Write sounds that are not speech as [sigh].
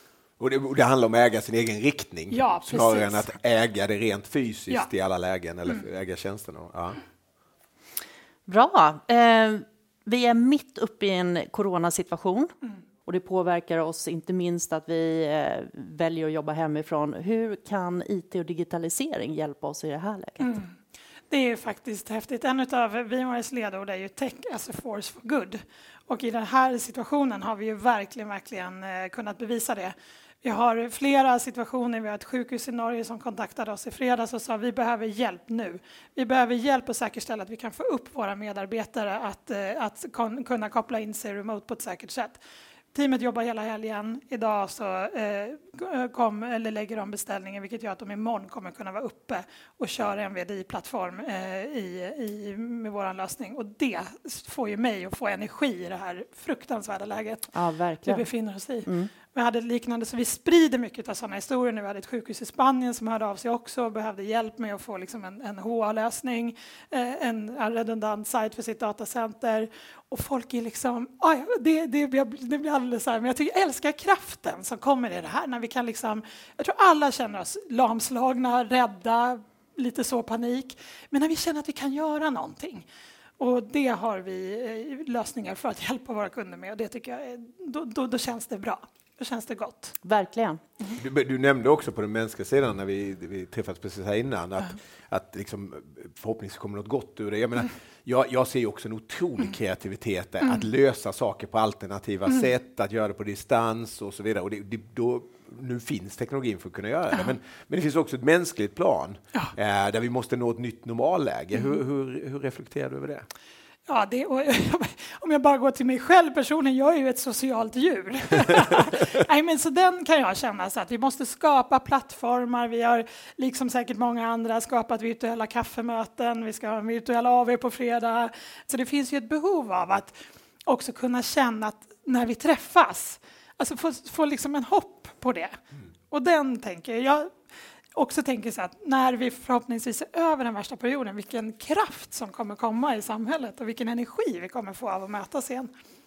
Och det, och det, handlar om att äga sin egen riktning ja, snarare än att äga det rent fysiskt ja. i alla lägen eller mm. äga tjänsterna. Ja. Bra. Eh, vi är mitt uppe i en coronasituation. Mm. Och det påverkar oss inte minst att vi eh, väljer att jobba hemifrån. Hur kan IT och digitalisering hjälpa oss i det här läget? Mm. Det är faktiskt häftigt. En av VMwares ledord är ju Tech as a force for good. Och i den här situationen har vi ju verkligen, verkligen eh, kunnat bevisa det. Vi har flera situationer. Vi har ett sjukhus i Norge som kontaktade oss i fredags och sa vi behöver hjälp nu. Vi behöver hjälp att säkerställa att vi kan få upp våra medarbetare att, eh, att kunna koppla in sig remote på ett säkert sätt. Teamet jobbar hela helgen. Idag så eh, kom, eller lägger de beställningen vilket gör att de imorgon kommer kunna vara uppe och köra en VDI-plattform eh, i, i, med vår lösning. Och det får ju mig att få energi i det här fruktansvärda läget ja, vi befinner oss i. Mm. Vi hade liknande, så vi sprider mycket av sådana historier nu. Vi hade ett sjukhus i Spanien som hörde av sig också och behövde hjälp med att få liksom en, en HA-lösning, eh, en, en redundant sajt för sitt datacenter. Och folk är liksom, ah, aj, det, det, blir, det blir alldeles så här, men jag, tycker, jag älskar kraften som kommer i det här. När vi kan liksom, jag tror alla känner oss lamslagna, rädda, lite så panik. Men när vi känner att vi kan göra någonting. Och det har vi eh, lösningar för att hjälpa våra kunder med och det tycker jag, då, då, då känns det bra. Då känns det gott. Verkligen. Du, du, nämnde också på den mänskliga sidan när vi, vi träffades precis här innan att, mm. att liksom, förhoppningsvis kommer något gott ur det. Jag, menar, mm. jag, jag ser också en otrolig mm. kreativitet där, att lösa saker på alternativa sätt, att göra det på distans och så vidare. Och det, det, då, nu finns teknologin för att kunna göra det, men, men det finns också ett mänskligt plan ja. eh, där vi måste nå ett nytt normalläge. Hur, hur, hur reflekterar du över det? Ja, det, om jag bara går till mig själv personligen, jag är ju ett socialt djur. [laughs] Nej, men så den kan jag känna så att vi måste skapa plattformar. Vi har, liksom säkert många andra, skapat virtuella kaffemöten. Vi ska ha en virtuell AV på fredag. Så det finns ju ett behov av att också kunna känna att när vi träffas, alltså få, få liksom en hopp på det. Mm. Och den tänker jag, också tänker så att när vi förhoppningsvis är över den värsta perioden, vilken kraft som kommer komma i samhället och vilken energi vi kommer få av att mötas igen.